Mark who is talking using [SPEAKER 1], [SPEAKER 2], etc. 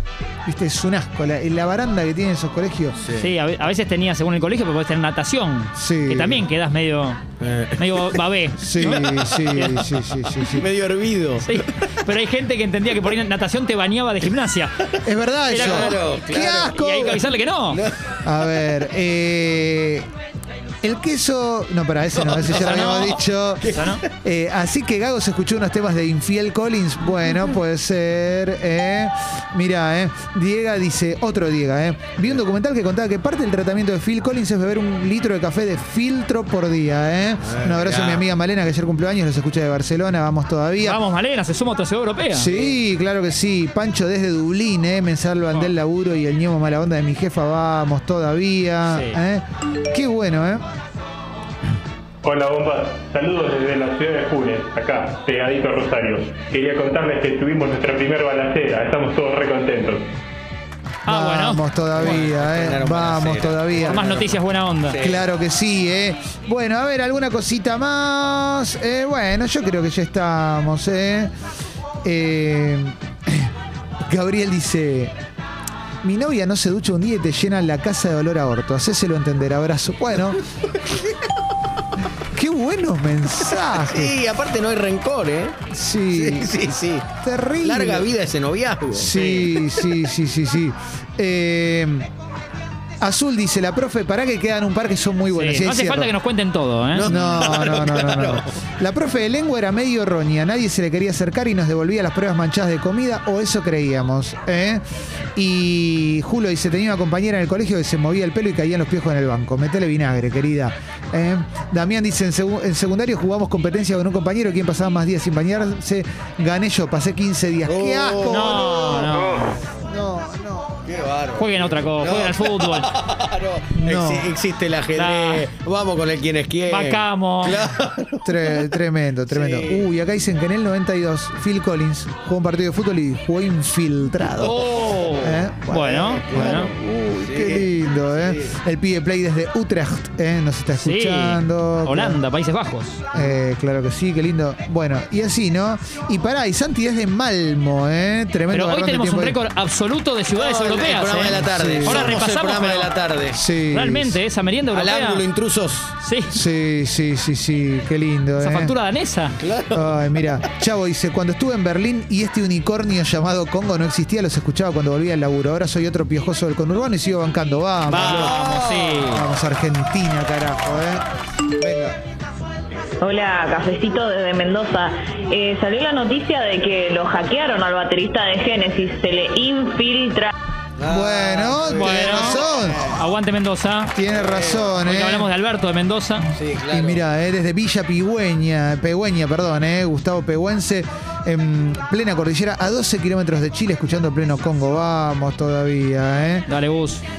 [SPEAKER 1] Viste, es un asco. La, la baranda que tienen esos colegios.
[SPEAKER 2] Sí, a, ve- a veces tenías, según el colegio, pero podés tener natación.
[SPEAKER 1] Sí.
[SPEAKER 2] Que también quedás medio,
[SPEAKER 3] Eh,
[SPEAKER 2] medio babé.
[SPEAKER 1] Sí, sí, sí, sí, sí, sí.
[SPEAKER 3] medio hervido.
[SPEAKER 2] Sí. Pero hay gente que entendía que por ahí natación te bañaba de gimnasia.
[SPEAKER 1] Es verdad
[SPEAKER 2] Era
[SPEAKER 1] eso.
[SPEAKER 3] como-
[SPEAKER 1] ¡Qué
[SPEAKER 3] claro.
[SPEAKER 1] asco!
[SPEAKER 2] Y hay que avisarle que no.
[SPEAKER 1] A ver, eh, el queso. No, para ese no, ese ya lo
[SPEAKER 2] Esa no.
[SPEAKER 1] habíamos dicho.
[SPEAKER 2] Esa no.
[SPEAKER 1] Eh, así que Gago se escuchó unos temas de Infiel Collins. Bueno, puede ser. Eh. Mira, eh. Diega dice, otro Diega, eh. Vi un documental que contaba que parte del tratamiento de Phil Collins es beber un litro de café de filtro por día, eh. Un abrazo a mi
[SPEAKER 3] mirá.
[SPEAKER 1] amiga Malena que ayer cumpleaños, los escucha de Barcelona, vamos todavía.
[SPEAKER 2] Vamos, Malena, se suma otra ciudad europea.
[SPEAKER 1] Sí, claro que sí. Pancho desde Dublín, ¿eh? Me salvan del
[SPEAKER 2] Ah.
[SPEAKER 1] laburo y el ñemo mala onda de mi jefa. Vamos todavía.
[SPEAKER 2] Sí.
[SPEAKER 1] ¿eh? Qué bueno, ¿eh?
[SPEAKER 4] Hola bomba, saludos desde la ciudad de Junes, acá, pegadito a Rosario. Quería contarles que tuvimos nuestra primera balacera, estamos todos re contentos.
[SPEAKER 2] Ah, bueno.
[SPEAKER 1] Vamos todavía, ¿eh?
[SPEAKER 3] claro,
[SPEAKER 1] Vamos
[SPEAKER 3] balacera.
[SPEAKER 1] todavía.
[SPEAKER 2] Más noticias buena onda.
[SPEAKER 1] Claro que sí, ¿eh? Bueno, a ver, alguna cosita más. Eh, bueno, yo creo que ya estamos, ¿eh? Eh, Gabriel dice... Mi novia no se ducha un día y te llena la casa de olor a orto. Hacéselo entender, abrazo. Bueno. Qué buenos mensajes.
[SPEAKER 3] Sí, aparte no hay rencor, ¿eh?
[SPEAKER 1] Sí.
[SPEAKER 3] Sí, sí, sí.
[SPEAKER 1] Terrible.
[SPEAKER 3] Larga vida ese noviazgo.
[SPEAKER 1] Sí, sí, sí, sí, sí. Eh, Azul dice, la profe, pará que quedan un par que son muy
[SPEAKER 2] Sí,
[SPEAKER 1] buenas. Sí,
[SPEAKER 2] no
[SPEAKER 1] es
[SPEAKER 2] hace falta
[SPEAKER 1] cierto.
[SPEAKER 2] que nos cuenten todo, ¿eh?
[SPEAKER 1] No, no, no, no, no,
[SPEAKER 3] claro.
[SPEAKER 1] La profe de lengua era medio errónea, nadie se le quería acercar y nos devolvía las pruebas manchadas de comida, o eso creíamos. ¿eh? Y Julio dice, tenía una compañera en el colegio que se movía el pelo y caían los piojos en el banco. Metele vinagre, querida. ¿eh? Damián dice, en, segu- en secundario jugamos competencia con un compañero, quien pasaba más días sin bañarse, gané yo, pasé 15 días. ¡Qué
[SPEAKER 3] Oh,
[SPEAKER 1] asco!
[SPEAKER 2] No, no.
[SPEAKER 1] No, no.
[SPEAKER 3] Qué bárbaro.
[SPEAKER 2] Jueguen a otra cosa, jueguen al fútbol.
[SPEAKER 3] No,
[SPEAKER 1] No.
[SPEAKER 3] Exi- existe el ajedrez. Vamos con el quien es quien.
[SPEAKER 2] Vacamos.
[SPEAKER 3] Claro.
[SPEAKER 1] Tre- tremendo, tremendo.
[SPEAKER 3] Sí.
[SPEAKER 1] Uy, acá dicen que en el 92 Phil Collins jugó un partido de fútbol y jugó infiltrado.
[SPEAKER 2] Oh.
[SPEAKER 1] ¿Eh?
[SPEAKER 2] Bueno, bueno.
[SPEAKER 1] Uy,
[SPEAKER 3] Sí.
[SPEAKER 1] qué lindo, ¿eh? El pibe Play desde Utrecht, ¿eh? Nos está
[SPEAKER 2] Sí.
[SPEAKER 1] escuchando.
[SPEAKER 2] Holanda, Países Bajos.
[SPEAKER 1] Eh, claro que sí, qué lindo. Bueno, y así, ¿no? Y pará, y Santi es de Malmo, ¿eh? Tremendo.
[SPEAKER 2] Pero hoy
[SPEAKER 1] garrón de
[SPEAKER 2] tenemos un
[SPEAKER 1] tiempo
[SPEAKER 2] récord absoluto de ciudades
[SPEAKER 3] No, el- El
[SPEAKER 2] europeas.
[SPEAKER 3] programa
[SPEAKER 2] ¿eh?
[SPEAKER 3] de la tarde.
[SPEAKER 1] Sí.
[SPEAKER 2] Ahora
[SPEAKER 3] Somos el
[SPEAKER 2] repasamos,
[SPEAKER 3] programa de
[SPEAKER 2] pero-
[SPEAKER 3] la tarde.
[SPEAKER 1] ahí. Sí.
[SPEAKER 2] Realmente, esa merienda
[SPEAKER 3] Al
[SPEAKER 2] europea.
[SPEAKER 3] ángulo intrusos.
[SPEAKER 2] Sí,
[SPEAKER 1] Sí, sí, sí, sí, qué lindo.
[SPEAKER 2] esa
[SPEAKER 1] ¿eh?
[SPEAKER 2] factura danesa.
[SPEAKER 1] Ay, mira, Chavo dice, cuando estuve en Berlín y este unicornio llamado Congo no existía, los escuchaba cuando volvía al laburo. Ahora soy otro piojoso del conurbano y sigo bancando. Vamos.
[SPEAKER 2] Vamos, sí.
[SPEAKER 1] Vamos, Argentina, carajo, ¿eh? Venga.
[SPEAKER 5] Hola, cafecito desde Mendoza. Eh, salió la noticia de que lo hackearon al baterista de Génesis. Se le infiltra.
[SPEAKER 1] bueno, tiene
[SPEAKER 2] Bueno.
[SPEAKER 1] razón.
[SPEAKER 2] Aguante Mendoza.
[SPEAKER 1] Tiene razón,
[SPEAKER 2] Hoy
[SPEAKER 1] ¿eh?
[SPEAKER 2] hablamos de Alberto de Mendoza.
[SPEAKER 3] Sí, claro.
[SPEAKER 1] Y mira, eh, desde Villa Pigüeña, Pegüeña, perdón, eh, Gustavo Pegüense, en plena cordillera, a 12 kilómetros de Chile, escuchando pleno Congo. Vamos todavía, ¿eh?
[SPEAKER 2] Dale, Gus.